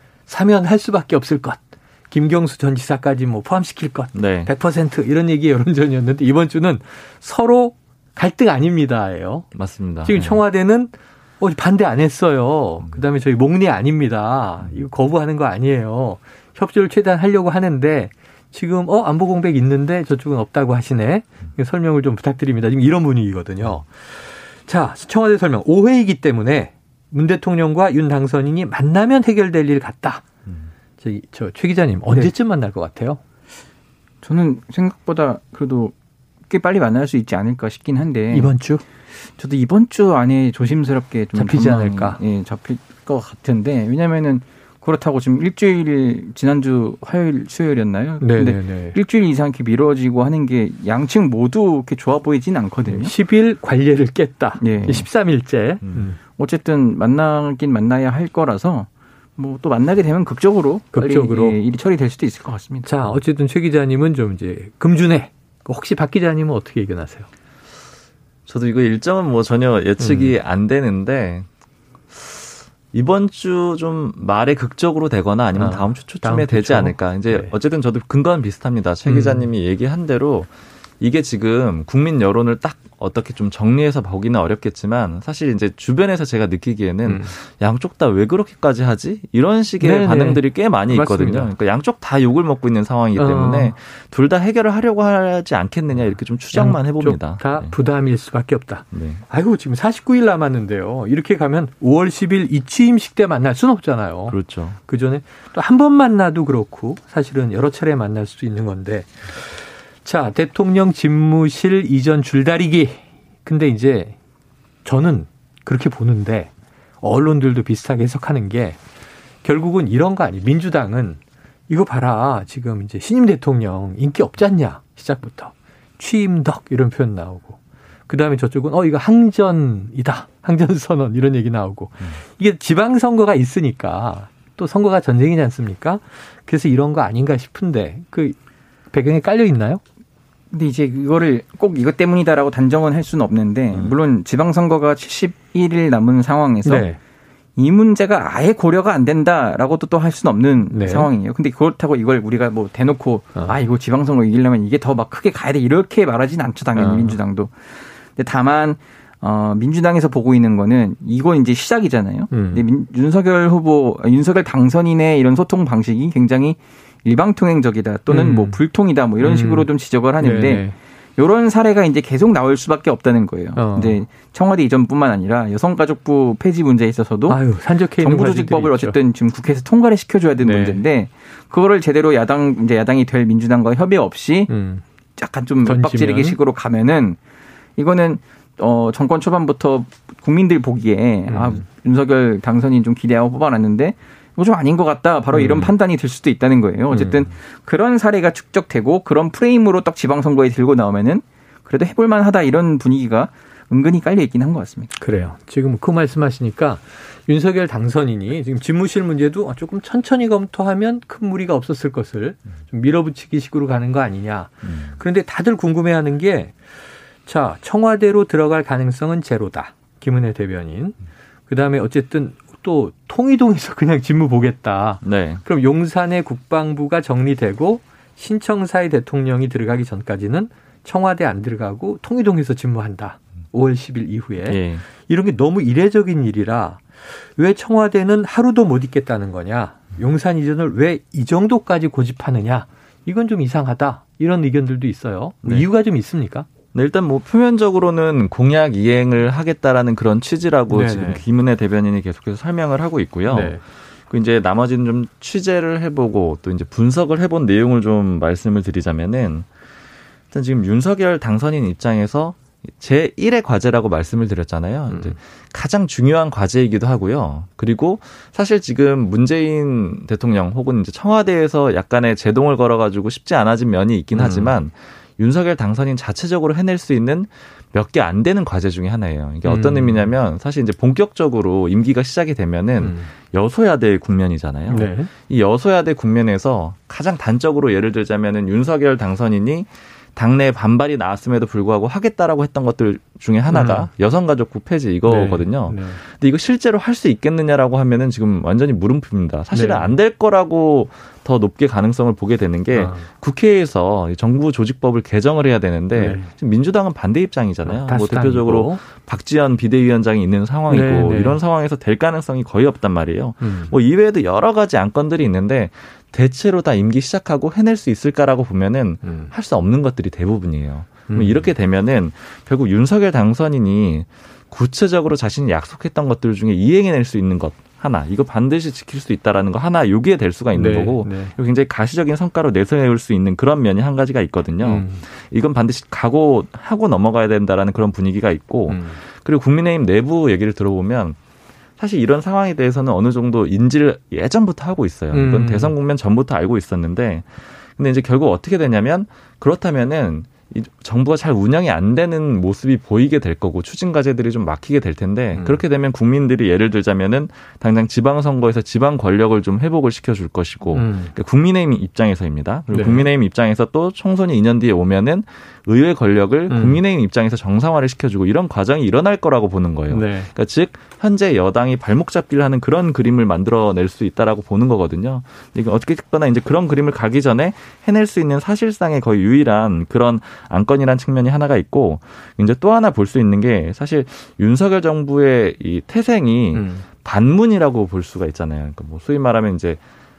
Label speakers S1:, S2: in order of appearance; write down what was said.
S1: 사면 할 수밖에 없을 것. 김경수 전 지사까지 뭐 포함시킬 것. 네. 100% 이런 얘기 여론전이었는데 이번 주는 서로 갈등 아닙니다예요.
S2: 맞습니다.
S1: 지금 네. 청와대는 어, 반대 안 했어요. 그 다음에 저희 목리 아닙니다. 이거 거부하는 거 아니에요. 협조를 최대한 하려고 하는데 지금 어 안보 공백 있는데 저쪽은 없다고 하시네. 설명을 좀 부탁드립니다. 지금 이런 분위기거든요. 자, 청와대 설명. 오해이기 때문에 문 대통령과 윤 당선인이 만나면 해결될 일 같다. 저최 기자님 언제쯤 네. 만날 것 같아요?
S3: 저는 생각보다 그래도 꽤 빨리 만날 수 있지 않을까 싶긴 한데
S1: 이번 주?
S3: 저도 이번 주 안에 조심스럽게 좀
S1: 잡히지 전망, 않을까?
S3: 예, 잡힐 것 같은데 왜냐면은 그렇다고 지금 일주일 지난주 화요일 수요일이었나요? 네, 근데 네, 네. 일주일 이상 이렇게 미뤄지고 하는 게 양측 모두 이렇게 좋아 보이진 않거든요.
S1: 10일 관례를 깼다. 네. 13일째.
S3: 음. 어쨌든 만나긴 만나야 할 거라서 뭐 또 만나게 되면 극적으로 극적으로 예, 일이 처리될 수도 있을 것 같습니다.
S1: 자, 어쨌든 최 기자님은 좀 이제 금준에 혹시 박 기자님은 어떻게 의견하세요?
S2: 저도 이거 일정은 뭐 전혀 예측이 음. 안 되는데 이번 주 좀 말에 극적으로 되거나 아니면 아, 다음 주 초쯤에 다음 되지 않을까. 이제 네. 어쨌든 저도 근거는 비슷합니다. 최 기자님이 음. 얘기한 대로 이게 지금 국민 여론을 딱 어떻게 좀 정리해서 보기는 어렵겠지만 사실 이제 주변에서 제가 느끼기에는 음. 양쪽 다 왜 그렇게까지 하지? 이런 식의 네네. 반응들이 꽤 많이 있거든요. 맞습니다. 그러니까 양쪽 다 욕을 먹고 있는 상황이기 어. 때문에 어. 둘다 해결을 하려고 하지 않겠느냐 이렇게 좀 추정만 해봅니다.
S1: 다 네. 부담일 수밖에 없다. 네. 아이고 지금 49일 남았는데요. 이렇게 가면 5월 10일 이 취임식 때 만날 수는 없잖아요.
S2: 그렇죠.
S1: 그 전에 또 한 번 만나도 그렇고 사실은 여러 차례 만날 수도 있는 건데. 자, 대통령 집무실 이전 줄다리기. 근데 이제 저는 그렇게 보는데 언론들도 비슷하게 해석하는 게 결국은 이런 거 아니. 민주당은 이거 봐라. 지금 이제 신임 대통령 인기 없지 않냐. 시작부터. 취임덕 이런 표현 나오고. 그 다음에 저쪽은 어, 이거 항전이다. 항전 선언 이런 얘기 나오고. 음. 이게 지방 선거가 있으니까 또 선거가 전쟁이지 않습니까? 그래서 이런 거 아닌가 싶은데 그 배경에 깔려 있나요?
S3: 근데 이제 이거를 꼭 이것 때문이다라고 단정은 할 수는 없는데 음. 물론 지방선거가 71일 남은 상황에서 네. 이 문제가 아예 고려가 안 된다라고도 또 할 수는 없는 네. 상황이에요. 근데 그렇다고 이걸 우리가 뭐 대놓고 어. 아 이거 지방선거 이기려면 이게 더 막 크게 가야 돼 이렇게 말하진 않죠 당연히 어. 민주당도. 근데 다만 어 민주당에서 보고 있는 거는 이건 이제 시작이잖아요. 음. 근데 민, 윤석열 후보 윤석열 당선인의 이런 소통 방식이 굉장히 일방통행적이다 또는 뭐 음. 뭐 불통이다 뭐 이런 음. 식으로 좀 지적을 하는데 네네. 이런 사례가 이제 계속 나올 수밖에 없다는 거예요. 어. 이제 청와대 이전뿐만 아니라 여성가족부 폐지 문제에 있어서도 아유, 정부 조직법을 어쨌든 지금 국회에서 통과를 시켜줘야 되는 네. 문제인데 그거를 제대로 야당 이제 야당이 될 민주당과 협의 없이 음. 약간 좀 빡지르기 식으로 가면은 이거는 어 정권 초반부터 국민들 보기에 음. 아 윤석열 당선인 좀 기대하고 뽑아놨는데 뭐좀 아닌 것 같다. 바로 이런 음. 판단이 들 수도 있다는 거예요. 어쨌든 음. 그런 사례가 축적되고 그런 프레임으로 딱 지방선거에 들고 나오면은 그래도 해볼만 하다 이런 분위기가 은근히 깔려 있긴 한 것 같습니다.
S1: 그래요. 지금 그 말씀하시니까 윤석열 당선인이 지금 집무실 문제도 조금 천천히 검토하면 큰 무리가 없었을 것을 좀 밀어붙이기 식으로 가는 거 아니냐. 음. 그런데 다들 궁금해하는 게 자, 청와대로 들어갈 가능성은 제로다. 김은혜 대변인. 그 다음에 어쨌든 또 통이동에서 그냥 직무 보겠다. 네. 그럼 용산의 국방부가 정리되고 신청사의 대통령이 들어가기 전까지는 청와대 안 들어가고 통이동에서 직무한다. 5월 10일 이후에 예. 이런 게 너무 이례적인 일이라 왜 청와대는 하루도 못 있겠다는 거냐? 용산 이전을 왜 이 정도까지 고집하느냐? 이건 좀 이상하다. 이런 의견들도 있어요. 네. 이유가 좀 있습니까?
S2: 네, 일단 뭐 표면적으로는 공약 이행을 하겠다라는 그런 취지라고 네네. 지금 김은혜 대변인이 계속해서 설명을 하고 있고요. 네. 그 이제 나머지는 좀 취재를 해보고 또 이제 분석을 해본 내용을 좀 말씀을 드리자면은 일단 지금 윤석열 당선인 입장에서 제 1의 과제라고 말씀을 드렸잖아요. 음. 이제 가장 중요한 과제이기도 하고요. 그리고 사실 지금 문재인 대통령 혹은 이제 청와대에서 약간의 제동을 걸어가지고 쉽지 않아진 면이 있긴 음. 하지만 윤석열 당선인 자체적으로 해낼 수 있는 몇 개 안 되는 과제 중에 하나예요. 이게 어떤 음. 의미냐면 사실 이제 본격적으로 임기가 시작이 되면은 음. 여소야대 국면이잖아요. 네. 이 여소야대 국면에서 가장 단적으로 예를 들자면은 윤석열 당선인이 당내 반발이 나왔음에도 불구하고 하겠다라고 했던 것들 중에 하나가 음. 여성가족부 폐지 이거거든요. 네, 네. 근데 이거 실제로 할 수 있겠느냐라고 하면은 지금 완전히 물음표입니다. 사실은 네. 안될 거라고 더 높게 가능성을 보게 되는 게 아. 국회에서 정부 조직법을 개정을 해야 되는데 네. 지금 민주당은 반대 입장이잖아요. 뭐 대표적으로 박지원 비대위원장이 있는 상황이고 네, 네. 이런 상황에서 될 가능성이 거의 없단 말이에요. 음. 뭐 이외에도 여러 가지 안건들이 있는데 대체로 다 임기 시작하고 해낼 수 있을까라고 보면은 음. 할수 없는 것들이 대부분이에요. 음. 이렇게 되면은 결국 윤석열 당선인이 구체적으로 자신이 약속했던 것들 중에 이행해낼 수 있는 것 하나 이거 반드시 지킬 수 있다라는 거 하나 요기에 될 수가 있는 네, 거고 네. 굉장히 가시적인 성과로 내세울 수 있는 그런 면이 한 가지가 있거든요. 음. 이건 반드시 각오하고 넘어가야 된다라는 그런 분위기가 있고 음. 그리고 국민의힘 내부 얘기를 들어보면 사실 이런 상황에 대해서는 어느 정도 인지를 예전부터 하고 있어요. 이건 음. 대선 국면 전부터 알고 있었는데 근데 이제 결국 어떻게 되냐면 그렇다면은 이 정부가 잘 운영이 안 되는 모습이 보이게 될 거고 추진 과제들이 좀 막히게 될 텐데 음. 그렇게 되면 국민들이 예를 들자면은 당장 지방 선거에서 지방 권력을 좀 회복을 시켜줄 것이고 음. 그러니까 국민의힘 입장에서입니다. 그리고 네. 국민의힘 입장에서 또 총선이 2년 뒤에 오면은 의회 권력을 음. 국민의힘 입장에서 정상화를 시켜주고 이런 과정이 일어날 거라고 보는 거예요. 네. 그러니까 즉 현재 여당이 발목 잡기를 하는 그런 그림을 만들어낼 수 있다라고 보는 거거든요. 이게 어떻게 됐거나 이제 그런 그림을 가기 전에 해낼 수 있는 사실상의 거의 유일한 그런 안건이란 측면이 하나가 있고 이제 또 하나 볼 수 있는 게 사실 윤석열 정부의 이 태생이 음. 반문이라고 볼 수가 있잖아요. 그러니까 뭐 소위 말하면 이제